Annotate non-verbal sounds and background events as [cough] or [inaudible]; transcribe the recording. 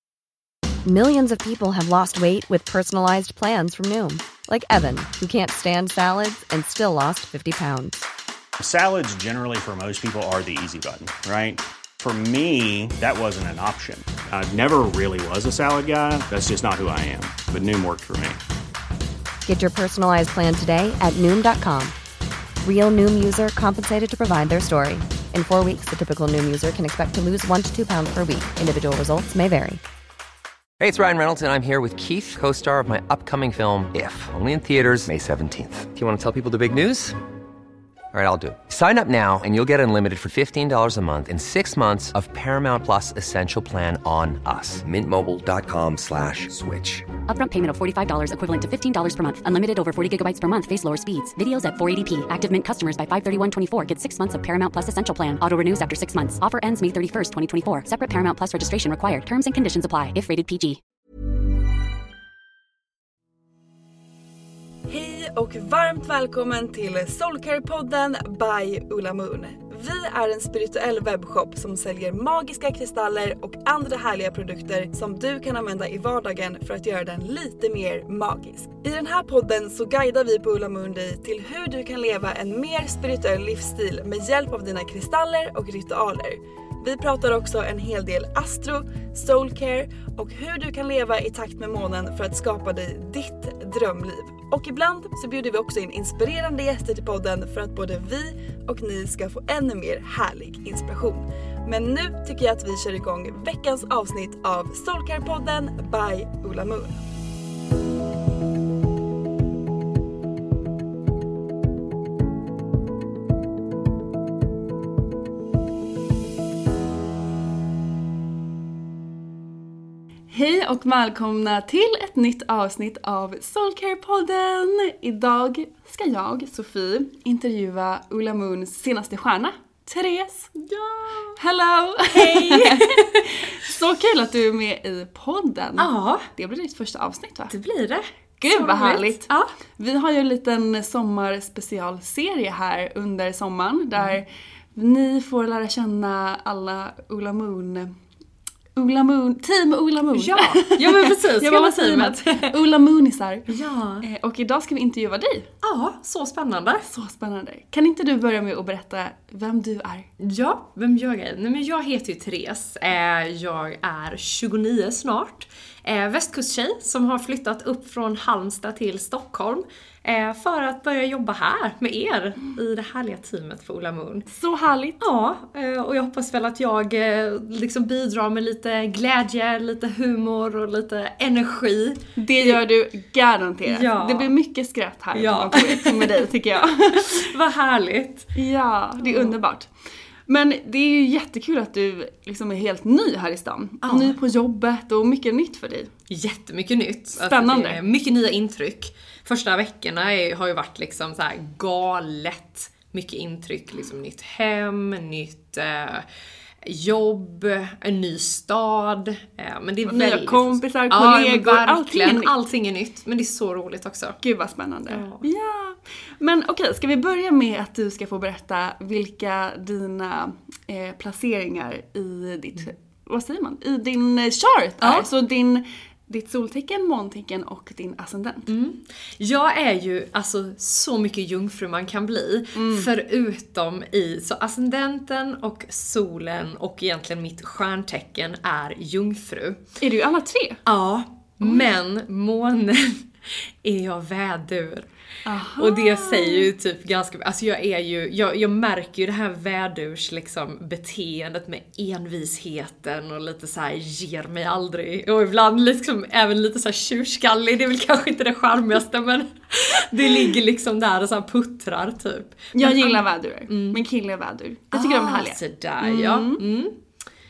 Millions of people have lost weight with personalized plans from Noom, like Evan, who can't stand salads and still lost 50 pounds. Salads, generally, for most people, are the easy button, right? For me, that wasn't an option. I never really was a salad guy. That's just not who I am. But Noom worked for me. Get your personalized plan today at Noom.com. Real Noom user compensated to provide their story. In four weeks, the typical Noom user can expect to lose one to two pounds per week. Individual results may vary. Hey, it's Ryan Reynolds, and I'm here with Keith, co star of my upcoming film, If, only in theaters, May 17th. Do you want to tell people the big news? All right, I'll do it. Sign up now and you'll get unlimited for $15 a month in six months of Paramount Plus Essential Plan on us. Mintmobile.com slash switch. Upfront payment of $45 equivalent to $15 per month. Unlimited over 40 gigabytes per month. Face lower speeds. Videos at 480p. Active Mint customers by 531.24 get six months of Paramount Plus Essential Plan. Auto renews after six months. Offer ends May 31st, 2024. Separate Paramount Plus registration required. Terms and conditions apply if rated PG. Och varmt välkommen till Soulcare-podden by Ulla Moon. Vi är en spirituell webbshop som säljer magiska kristaller och andra härliga produkter som du kan använda i vardagen för att göra den lite mer magisk. I den här podden så guidar vi på Ulla Moon dig till hur du kan leva en mer spirituell livsstil med hjälp av dina kristaller och ritualer. Vi pratar också en hel del astro, soulcare och hur du kan leva i takt med månen för att skapa dig ditt drömliv. Och ibland så bjuder vi också in inspirerande gäster till podden för att både vi och ni ska få ännu mer härlig inspiration. Men nu tycker jag att vi kör igång veckans avsnitt av Soulcare-podden by Ulla Moon. Hej och välkomna till ett nytt avsnitt av Soulcare-podden! Idag ska jag, Sofie, intervjua Ulla Moons senaste stjärna, Therese. Ja! Hello! Hej! [laughs] Så kul att du är med i podden. Ja, Det blir ditt första avsnitt va? det blir det. Gud vad härligt! Ja. Vi har ju en liten sommarspecialserie här under sommaren där Mm. ni får lära känna alla Ulla Moon Ulla Moon, team Ulla Moon! Ja, ja men precis. [laughs] Jag Hela teamet. teamet. Ulla Moonisar. Ja. Eh, Och idag ska vi intervjua dig. ja, så spännande. Så spännande. Kan inte du börja med att berätta vem du är? Ja, vem jag är? Nej men jag heter ju Therese. Eh, Jag är 29 snart. Eh, Västkusttjej som har flyttat upp från Halmstad till Stockholm för att börja jobba här med er i det härliga teamet på Ola Moon. Så härligt! Ja, eh, och jag hoppas väl att jag eh, liksom bidrar med lite glädje, lite humor och lite energi. Det gör du garanterat. Ja. Det blir mycket skratt här Ja. med dig tycker jag. [laughs] Vad härligt! Ja, det är underbart. Men det är ju jättekul att du liksom är helt ny här i stan. Ja. Ny på jobbet och mycket nytt för dig. Jättemycket nytt. Spännande. Alltså, det är mycket nya intryck. Första veckorna är, har ju varit liksom så här galet mycket intryck. Liksom nytt hem, nytt eh, jobb, en ny stad. Eh, men det är Nya väldigt... kompisar, Ja, kollegor, allting är nytt. Allting är nytt. Men det är så roligt också. Gud vad spännande. Ja. Ja. Men okej, ska vi börja med att du ska få berätta vilka dina eh, placeringar i ditt, vad säger man, i din chart är? Ja. Så din, ditt soltecken, måntecken och din ascendent. Jag är ju alltså så mycket jungfru man kan bli. Förutom i, så ascendenten och solen och egentligen mitt stjärntecken är jungfru. Är du alla tre? Ja, men månen [laughs] är jag vädur? Och det säger ju typ ganska Alltså jag är ju, jag, jag märker ju det här vädurs liksom beteendet med envisheten och lite så här ger mig aldrig. Och ibland liksom även lite så här tjurskallig, det är väl kanske inte det charmigaste men det ligger liksom där och så här puttrar typ. Jag gillar vädur. Min kille är vädur. Jag tycker de är härliga. Sådär ja. Mm.